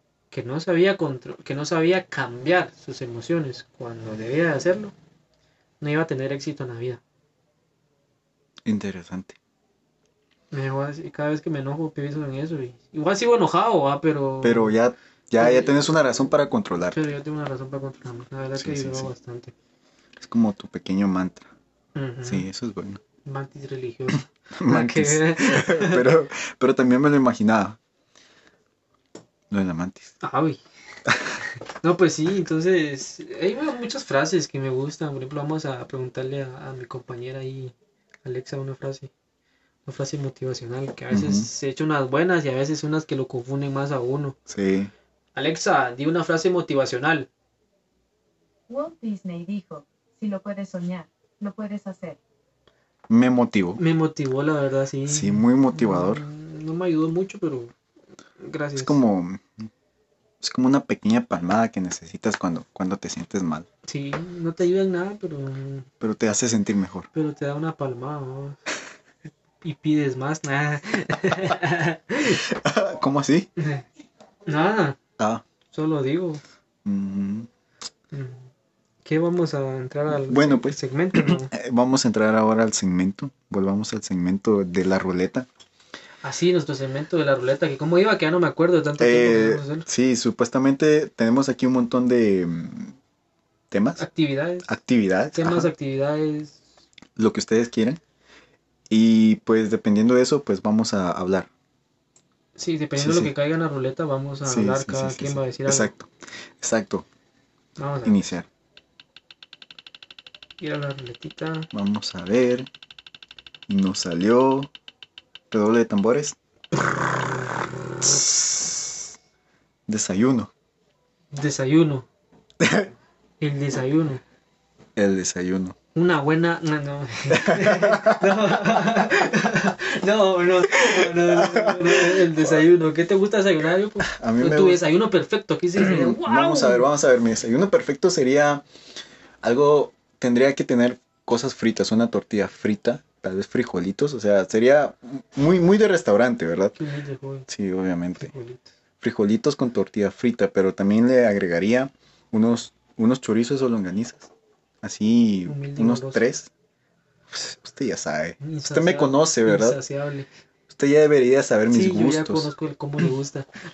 que no sabía contro- que no sabía cambiar sus emociones cuando debía de hacerlo, no iba a tener éxito en la vida. Interesante. Me dejó así, cada vez que me enojo pienso en eso y igual sigo enojado, ¿va? pero Pero ya, ya, ya Pero- tenés una razón para controlar. pero yo tengo una razón para controlarme, la verdad Sí, que sí, ayudó sí. bastante. Es como tu pequeño mantra. Ujú. Sí, eso es bueno. Mantis religiosa. La que- Mantis. pero, pero también me lo imaginaba. Lo de la mantis. Ay. No, pues sí, entonces hay mu- muchas frases que me gustan. Por ejemplo, vamos a preguntarle a, a mi compañera ahí, Alexa, una frase, una frase motivacional, que a veces Ujú. se echa unas buenas y a veces unas que lo confunden más a uno. Sí. Alexa, di una frase motivacional. Walt Disney dijo, si lo puedes soñar, lo puedes hacer. Me motivó. Me motivó, la verdad, sí. Sí, muy motivador. Mm, No me ayudó mucho, pero gracias. Es como. Es como una pequeña palmada que necesitas cuando, cuando te sientes mal. Sí, no te ayuda en nada, pero, Pero te hace sentir mejor. pero te da una palmada. ¿no? Y pides más, nada. ¿Cómo así? Nada, Ah. solo digo. mm, Mm. ¿Qué vamos a entrar al Bueno, se- pues. segmento? no? eh, Vamos a entrar ahora al segmento. Volvamos al segmento de la ruleta. Así, nuestro segmento de la ruleta, que como iba, que ya no me acuerdo de tanto tiempo que Eh, vamos a hacer. sí, supuestamente tenemos aquí un montón de mm, temas, Actividades, actividades. Ah, temas, ajá. actividades, lo que ustedes quieran. Y pues dependiendo de eso, pues vamos a hablar. Sí, dependiendo Sí, de lo sí. que caiga en la ruleta, vamos a Sí, hablar sí, sí, cada sí, quien sí. va a decir Exacto, exacto. algo. Vamos a Iniciar. ir a la ruletita. Vamos a ver. Nos salió. Redoble de tambores. Desayuno. Desayuno. El desayuno. El desayuno. Una buena. No, no. No, no, no, no, no, no, El desayuno. ¿Qué te gusta desayunar? Yo, pues, A mí me tu gusta- desayuno perfecto. Aquí se dice, wow. Vamos a ver, vamos a ver. Mi desayuno perfecto sería algo. Tendría que tener cosas fritas, una tortilla frita, tal vez frijolitos. O sea, sería muy, muy de restaurante, ¿verdad? Qué humilde, joven. Sí, obviamente. Frijolitos. Frijolitos con tortilla frita, pero también le agregaría unos, unos chorizos o longanizas. Así, Humilde y unos goloso. tres. Pues, Usted ya sabe. Usted me Insaciable, conoce, ¿verdad? Insaciable. Usted ya debería saber mis Sí, yo ya gustos. conozco el cómo le gusta.